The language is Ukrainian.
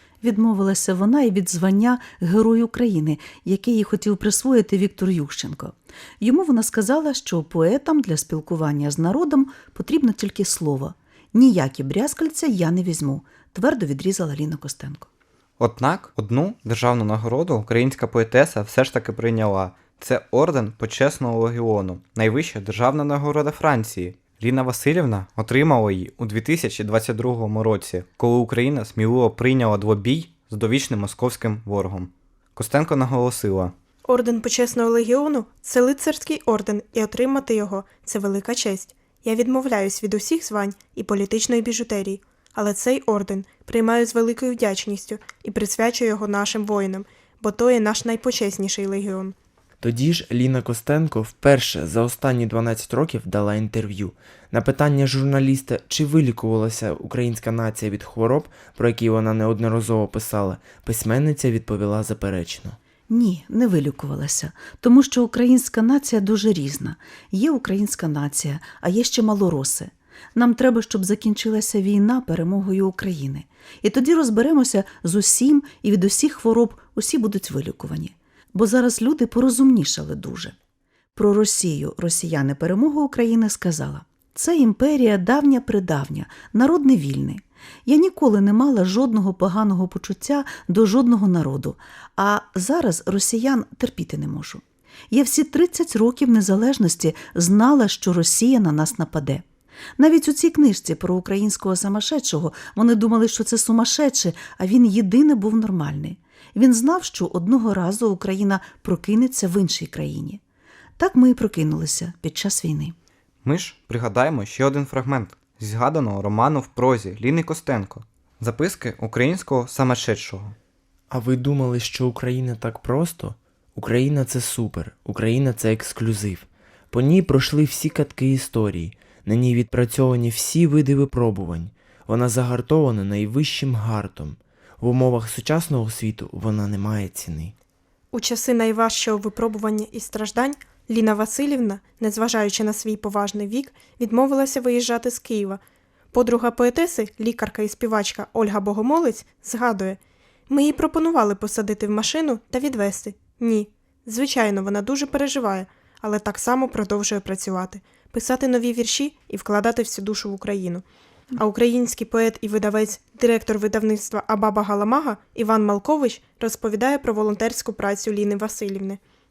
Відмовилася вона і від звання Герой України, яке їй хотів присвоїти Віктор Ющенко. Йому вона сказала, що поетам для спілкування з народом потрібно тільки слово. Ніякі брязкальця я не візьму, твердо відрізала Ліна Костенко. Однак одну державну нагороду українська поетеса все ж таки прийняла. Це орден почесного легіону, найвища державна нагорода Франції. Ліна Васильівна отримала її у 2022 році, коли Україна сміливо прийняла двобій з довічним московським ворогом. Костенко наголосила: Орден Почесного легіону це лицарський орден, і отримати його це велика честь. Я відмовляюсь від усіх звань і політичної біжутерії, але цей орден приймаю з великою вдячністю і присвячую його нашим воїнам, бо то є наш найпочесніший легіон. Тоді ж Ліна Костенко вперше за останні 12 років дала інтерв'ю. На питання журналіста, чи вилікувалася українська нація від хвороб, про які вона неодноразово писала, письменниця відповіла заперечно. Ні, не вилікувалася, тому що українська нація дуже різна. Є українська нація, а є ще малороси. Нам треба, щоб закінчилася війна перемогою України. І тоді розберемося з усім і від усіх хвороб усі будуть вилікувані. Бо зараз люди порозумнішали дуже. Про Росію росіяни перемогу України сказала: це імперія давня придавня, народ не вільний. Я ніколи не мала жодного поганого почуття до жодного народу, а зараз росіян терпіти не можу. Я всі 30 років незалежності знала, що Росія на нас нападе. Навіть у цій книжці про українського самошедшого вони думали, що це сумасшедший, а він єдиний був нормальний. Він знав, що одного разу Україна прокинеться в іншій країні. Так ми і прокинулися під час війни. Ми ж пригадаємо ще один фрагмент зі згаданого роману в прозі Ліни Костенко, записки українського самошедшого. А ви думали, що Україна так просто? Україна це супер, Україна це ексклюзив. По ній пройшли всі катки історії, на ній відпрацьовані всі види випробувань. Вона загартована найвищим гартом. В умовах сучасного світу вона не має ціни. У часи найважчого випробування і страждань Ліна Васильівна, незважаючи на свій поважний вік, відмовилася виїжджати з Києва. Подруга поетеси, лікарка і співачка Ольга Богомолець, згадує: ми їй пропонували посадити в машину та відвезти. Ні. Звичайно, вона дуже переживає, але так само продовжує працювати, писати нові вірші і вкладати всю душу в Україну. А український поет і видавець, директор видавництва Абаба Галамага Іван Малкович розповідає про волонтерську працю Ліни Васильівни.